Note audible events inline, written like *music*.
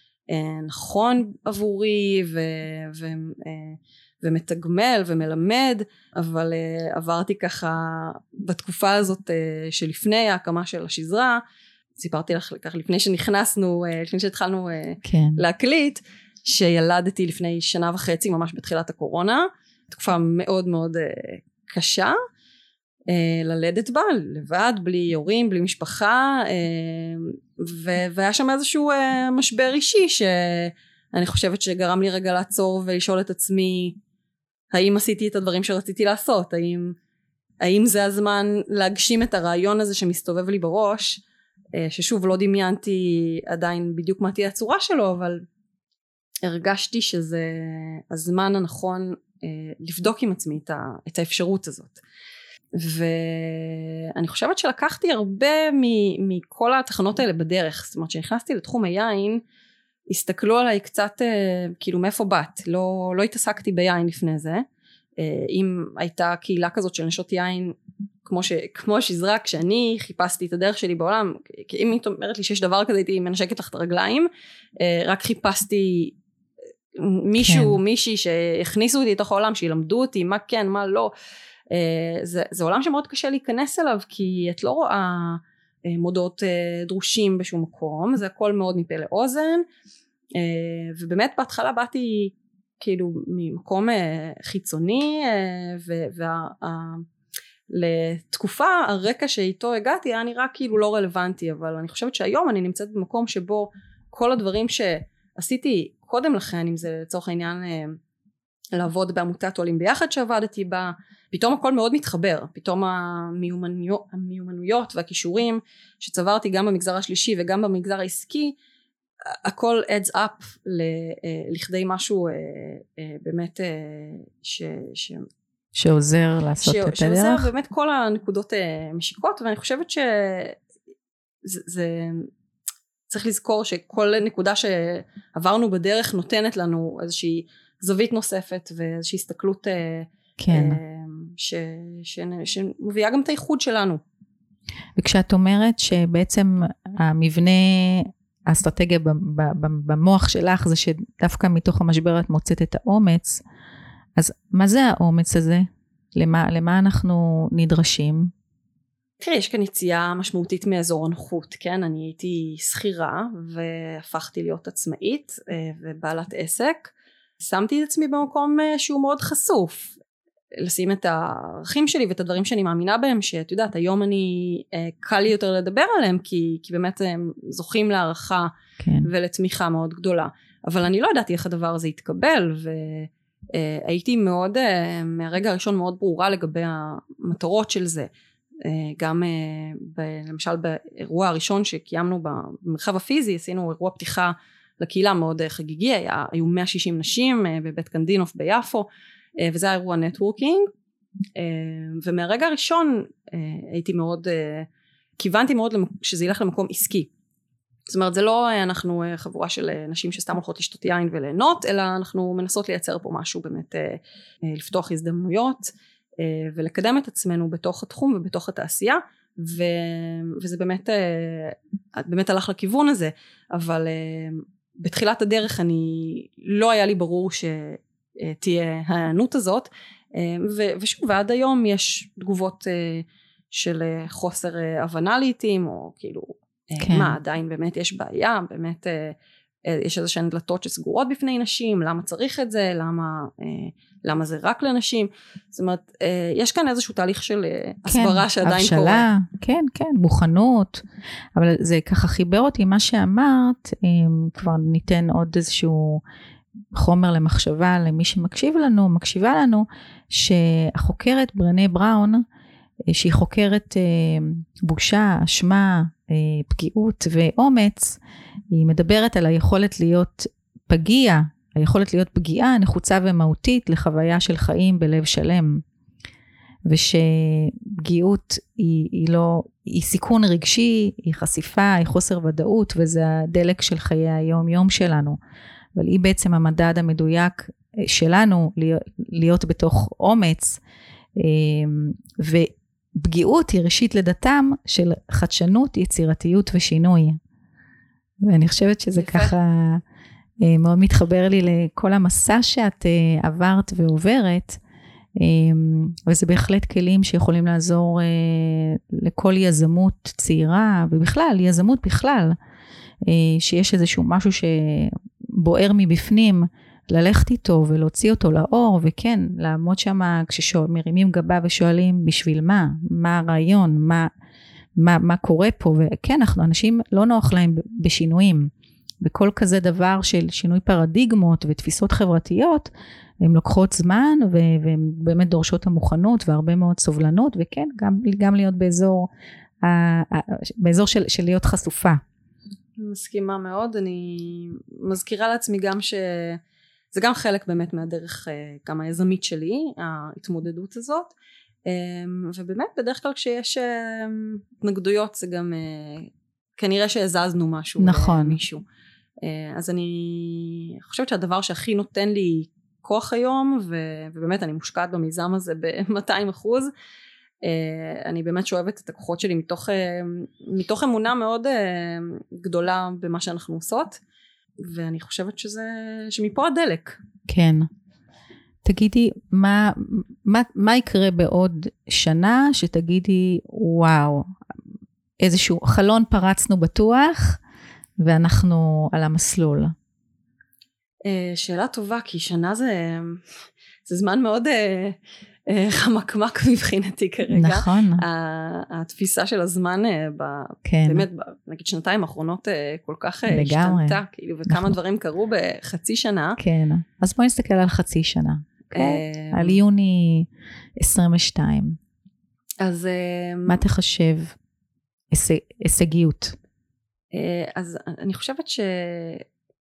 נכון עבורי ו, ו, ומתגמל ומלמד אבל עברתי ככה בתקופה הזאת שלפני ההקמה של השזרה סיפרתי לך כך לפני שנכנסנו, אה, לפני שהתחלנו אה, כן. להקליט, שילדתי לפני שנה וחצי ממש בתחילת הקורונה, תקופה מאוד מאוד אה, קשה, ללדת בה לבד, בלי הורים, בלי משפחה, והיה שם איזשהו משבר אישי שאני חושבת שגרם לי רגע לעצור ולשאול את עצמי האם עשיתי את הדברים שרציתי לעשות, האם, האם זה הזמן להגשים את הרעיון הזה שמסתובב לי בראש ששוב לא דמיינתי עדיין בדיוק מה תהיה הצורה שלו אבל הרגשתי שזה הזמן הנכון אה, לבדוק עם עצמי את האפשרות הזאת. ואני חושבת שלקחתי הרבה מכל התחנות האלה בדרך. זאת אומרת כשנכנסתי לתחום היין הסתכלו עליי קצת אה, כאילו מאיפה באת? לא, לא התעסקתי ביין לפני זה. אה, אם הייתה קהילה כזאת של נשות יין כמו, ש, כמו שזרה כשאני חיפשתי את הדרך שלי בעולם כי אם היית אומרת לי שיש דבר כזה הייתי מנשקת לך את הרגליים אה, רק חיפשתי מישהו כן. מישהי שהכניסו אותי לתוך העולם שילמדו אותי מה כן מה לא זה, זה עולם שמאוד קשה להיכנס אליו כי את לא רואה מודעות דרושים בשום מקום זה הכל מאוד מפה לאוזן ובאמת בהתחלה באתי כאילו ממקום אה, חיצוני אה, ולתקופה הרקע שאיתו הגעתי היה נראה כאילו לא רלוונטי אבל אני חושבת שהיום אני נמצאת במקום שבו כל הדברים שעשיתי קודם לכן אם זה לצורך העניין אה, לעבוד בעמותת עולים ביחד שעבדתי בה פתאום הכל מאוד מתחבר. פתאום המיומנויות, המיומנויות והכישורים שצברתי גם במגזר השלישי וגם במגזר העסקי הכל adds up אה, לכדי משהו אה, באמת ש... ש... שעוזר לעשות ש... את הדרך? שעוזר באמת כל הנקודות משיקות ואני חושבת שזה זה... צריך לזכור שכל נקודה שעברנו בדרך נותנת לנו איזושהי זווית נוספת ואיזושהי הסתכלות כן. ש... ש... שמביאה גם את הייחוד שלנו. וכשאת אומרת שבעצם המבנה האסטרטגיה במוח שלך זה שדווקא מתוך המשבר את מוצאת את האומץ, אז מה זה האומץ הזה? למה, למה אנחנו נדרשים? תראי, יש כאן יציאה משמעותית מאזור הנוחות, כן? אני הייתי שכירה והפכתי להיות עצמאית אה, ובעלת עסק. שמתי את עצמי במקום אה, שהוא מאוד חשוף. לשים את הערכים שלי ואת הדברים שאני מאמינה בהם שאת יודעת היום אני אה, קל לי יותר לדבר עליהם כי, כי באמת הם זוכים להערכה כן. ולתמיכה מאוד גדולה אבל אני לא ידעתי איך הדבר הזה יתקבל והייתי אה, מאוד אה, מהרגע הראשון מאוד ברורה לגבי המטרות של זה. אה, גם ב, למשל באירוע הראשון שקיימנו במרחב הפיזי עשינו אירוע פתיחה לקהילה מאוד חגיגי היה, היו 160 נשים בבית קנדינוף ביפו וזה היה אירוע נטוורקינג. ומהרגע הראשון הייתי מאוד כיוונתי מאוד שזה ילך למקום עסקי זאת אומרת זה לא אנחנו חבורה של נשים שסתם הולכות לשתות יין וליהנות אלא אנחנו מנסות לייצר פה משהו באמת לפתוח הזדמנויות ולקדם את עצמנו בתוך התחום ובתוך התעשייה ו, וזה באמת באמת הלך לכיוון הזה. אבל בתחילת הדרך אני לא היה לי ברור ש, אה, תהיה ההיענות הזאת אה, ושוב ועד היום יש תגובות אה, של חוסר הבנה לעיתים או כאילו כן. מה עדיין באמת יש בעיה? באמת יש איזה שהן דלתות שסגורות בפני נשים? למה צריך את זה? למה למה זה רק לנשים? זאת אומרת יש כאן איזשהו תהליך של הסברה כן, שעדיין הבשלה, קורה כן כן מוכנות. אבל זה ככה חיבר אותי מה שאמרת כבר ניתן עוד איזשהו חומר למחשבה למי שמקשיב לנו, מקשיבה לנו, שהחוקרת ברנה בראון, אה, שהיא חוקרת אה, בושה, אשמה, אה, פגיעות ואומץ, היא מדברת על היכולת להיות פגיע, היכולת להיות פגיעה נחוצה ומהותית לחוויה של חיים בלב שלם. ושפגיעות היא, היא לא, היא סיכון רגשי, היא חשיפה, היא חוסר ודאות, וזה הדלק של חיי היום יום שלנו. אבל היא בעצם המדד המדויק אה, שלנו להיות, בתוך אומץ. אמ, ופגיעות היא ראשית לידתם של חדשנות, יצירתיות ושינוי. ואני חושבת שזה יפה. ככה אה, מאוד מתחבר לי לכל המסע שאת אה, עברת ועוברת. אמ, וזה בהחלט כלים שיכולים לעזור לכל יזמות צעירה, ובכלל, יזמות בכלל, שיש איזשהו משהו בוער מבפנים, ללכת איתו ולהוציא אותו לאור, וכן, לעמוד שם כשמרימים גבה ושואלים בשביל מה, מה הרעיון, מה, מה, מה קורה פה, וכן, אנחנו אנשים לא נוח להם בשינויים. בכל כזה דבר של שינוי פרדיגמות ותפיסות חברתיות, הן לוקחות זמן והן באמת דורשות המוכנות והרבה מאוד סובלנות, וכן, גם, גם להיות באזור, באזור של, של להיות חשופה. מסכימה מאוד אני מזכירה לעצמי גם שזה גם חלק באמת מהדרך אה, גם היזמית שלי ההתמודדות הזאת אמ, ובאמת בדרך כלל כשיש אמ, התנגדויות זה גם אה, כנראה שהזזנו משהו נכון. למישהו. אה, אז אני חושבת שהדבר שהכי נותן לי כוח היום ו- ובאמת אני מושקעת במיזם הזה ב-200 אחוז אה, אני באמת שואבת את הכוחות שלי מתוך, מתוך אמונה מאוד גדולה במה שאנחנו עושות ואני חושבת שזה, שמפה הדלק. כן. תגידי, מה, מה, מה יקרה בעוד שנה שתגידי, וואו, איזשהו חלון פרצנו בטוח ואנחנו על המסלול? אה, שאלה טובה, כי שנה זה, זה זמן מאוד אה, חמקמק *laughs* מבחינתי כרגע. נכון. התפיסה של הזמן, ב, כן. באמת, ב, נגיד שנתיים האחרונות כל כך לגמרי. השתנתה, כאילו, וכמה נכון. דברים קרו בחצי שנה. כן, אז בואי נסתכל על חצי שנה. אה, על יוני 22. אז אה, מה תחשב הישג- הישגיות? אה, אז אני חושבת